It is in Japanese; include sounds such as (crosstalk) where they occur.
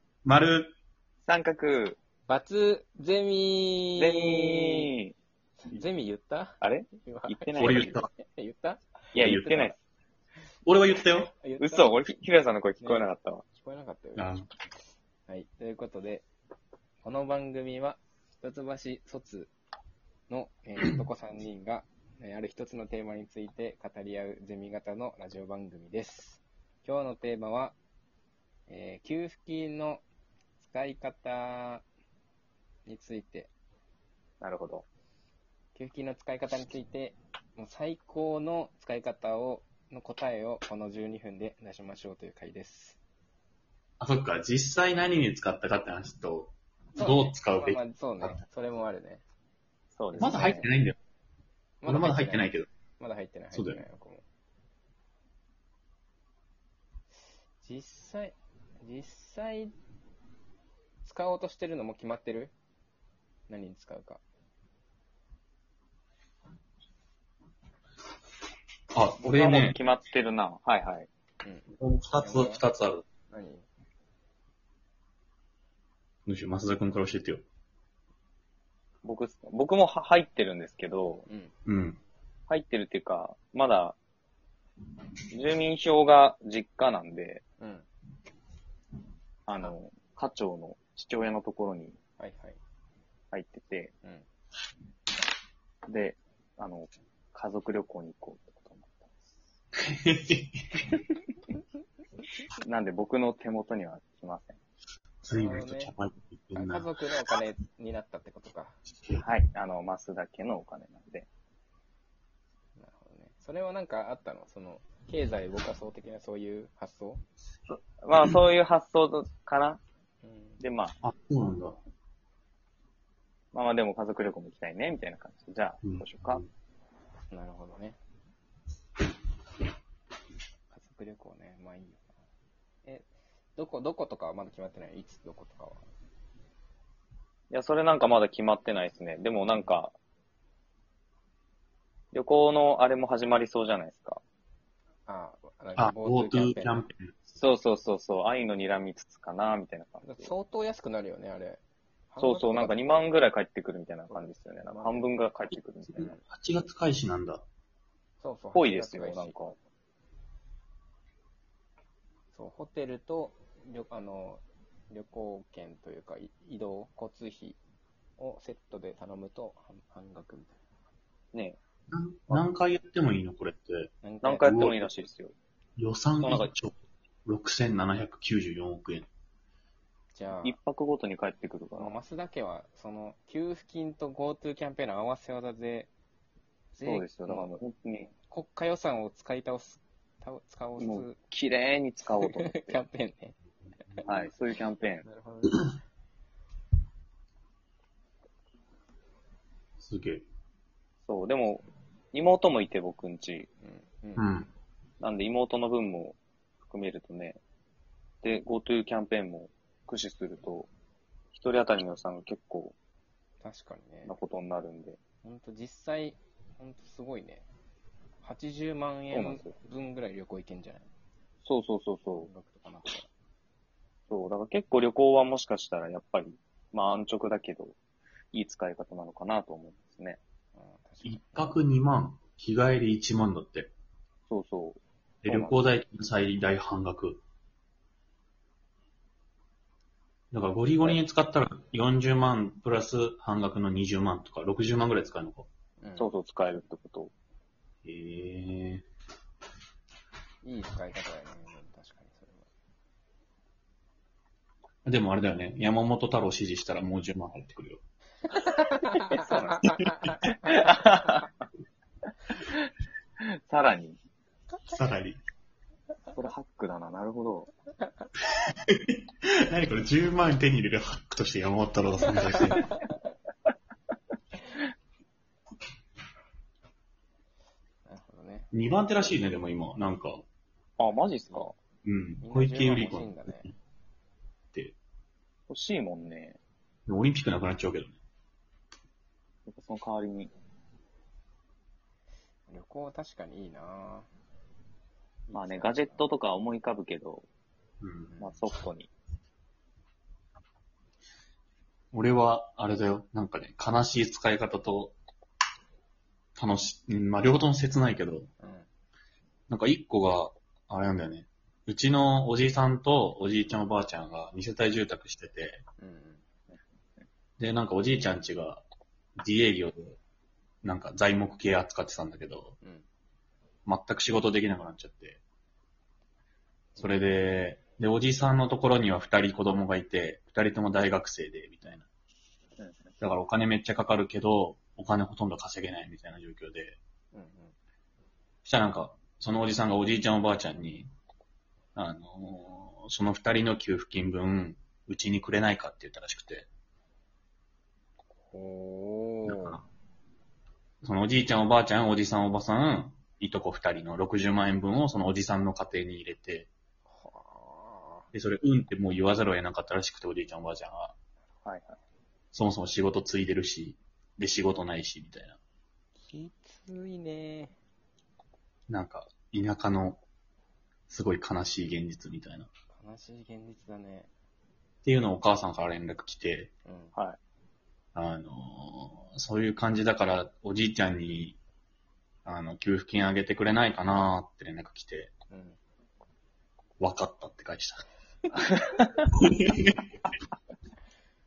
丸。三角、バツ、ゼミ。ゼミーゼミ言ったあれ言言ってない。俺言った。 (laughs) 言ったいや、言ってない。俺は言ったよ。言った嘘、聞俺、ひらさんの声聞こえなかったわ。こえなかったよ。あはい。ということで、この番組は、一橋卒の、えー男3人が、 (clears throat) えーある一つのテーマについて語り合うゼミ型のラジオ番組です。今日のテーマは、えー給付金の使い方について、なるほど。給付金の使い方について、もう最高の使い方を、の答えをこの12分で出しましょうという回です。あ、そっか。実際何に使ったかって話と、そねどう使うべきまあまあそうね。それもあるね。そうですね。まだ入ってないんだよ。俺まだ入ってなど。いけど。まだ入ってない。そうだよ入ってない僕も実際、実際、使おうとしてるのも決まってる何に使うか。あ、俺俺はもうね、決まってるな。はいはい。うん。二つ、二つある。何むしろ、増田君から教えてよ。僕、僕もは入ってるんですけど、うん。 (laughs) うん。入ってるっていうか、まだ、住民票が実家なんで、うん。あの、課長の父親のところにはいはい。入ってて、うん。で、あの、家族旅行に行こうってことになったんです。なんで僕の手元には来ません。随分とキャパにいってあん家な。族のお金になったってことか。はい。あの、マスだけのお金なんで。なるほどね。それはなんかあったのその、経済動かそう的なそういう発想まあ、そういう発想かな。うん。で、まあ、あ、そうなんだ。まあまあでも家族旅行も行きたいね、みたいな感じで。じゃあ、うんどうしようか。なるほどね。家族旅行ね、まあいいよな。え、どこ、どことかはまだ決まってないいつどことかは。いや、それなんかまだ決まってないですね。でもなんか、旅行のあれも始まりそうじゃないですか。ああ、なんあ、か GoTo キャンペーンン。。そうそうそうそう、愛の睨みつつかな、みたいな感じで。相当安くなるよね、あれ。そうそう、なんか2万ぐらい返ってくるみたいな感じですよね。そうなんか半分ぐらい返ってくるみたいな。っ8月開始なんだ。そうそう。ぽいですよ、半額なだんしか。そう、ホテルと旅あの旅行券というか、い移動、交通費をセットで頼むと半半額みたいねなん何回やってもいいのこれって。な。なんか何回やってもいいらしいですよ。予算そうなんか1兆6794億円。じゃあ、一泊ごとに帰ってくるかこのら。増田家は、その、給付金と GoTo キャンペーンの合わせ技で、税そうですよ、だからもう本当に、国家予算を使い倒す、た使おうもうす綺麗に使おうと思 (laughs) っキャ (laughs) て。ンペーンね。はい、そういうキャンペーン。なるほど、ね。すげえ。そう、でも、妹もいて僕んち。うん。う。うんん。なんで妹の分も含めるとね、で、GoTo キャンペーンも駆使すると、一人当たりの予算が結構確かにね。なことになるんで、ほんと実際、ほんとすごいね。80万そうなん円ですよ分ぐらい旅行行けんじゃないそうそうそうそ音う。楽とかなったら。そう、だから結構旅行はもしかしたらやっぱり、まあ安直だけど、いい使い方なのかなと思うんですね。うん、確か一に。泊2万、日帰り1万だって。そうそう。で、そうなん旅行代金最大半額。だからゴリゴリに使ったら40万プラス半額の20万とか60万ぐらい使うのか。うんそうそう使えるってこと。へえ。いい使い方だよね。うん確かにそれは。でもあれだよね。山本太郎支持したらもう10万入ってくるよ。 (laughs) さらに、さらに。これハックだな、なるほど。何これ10万手に入れるハックとして山本太郎が存在 (laughs) してる。なるほどね。 2番手らしいね、でも今。なんか。あ、マジっすかうん。みんな小池10万欲し百合子い。んだね。欲しいもんね。オリンピックなくなっちゃうけどね。やっぱその代わりに。旅行確かにいいなぁまあね、ガジェッ。トとか思い浮かぶけど、うん。まあ、ソフトに。俺は、あれだよ。なんかね、悲しい使い方と、楽し、うんまあ、両方とも切ないけど、なんか一個が、あれなんだよね。うちのおじいさんとおじいちゃんおばあちゃんが二世帯住宅してて、うん。うん。で、なんかおじいちゃん家が自営業で、なんか材木系扱ってたんだけど、うん。全く仕事できなくなっちゃって。それで、で、おじさんのところには二人子供がいて、二人とも大学生で、みたいな。うんだからお金めっちゃかかるけど、お金ほとんど稼げないみたいな状況で。うん。そしたらなんか、そのおじさんがおじいちゃんおばあちゃんに、あのーその二人の給付金分、うちにくれないかって言ったらしくて。ほなんーか。そのおじいちゃんおばあちゃん、おじさんおばさん、いとこ二人の60万円分をそのおじさんの家庭に入れて、はで、それ、うんってもう言わざるを得なかったらしくて、おじいちゃんおばあちゃんは。はいはい。そもそも仕事継いでるし、で、仕事ないし、みたいな。ーきついねなんか、田舎の、すごい悲しい現実みたいな。っ悲しい現実だね。ていうのをお母さんから連絡来て、うん。あのーそういう感じだから、おじいちゃんに、あの、給付金あげてくれないかなって連絡来て、うん。分かったって返した。 (laughs)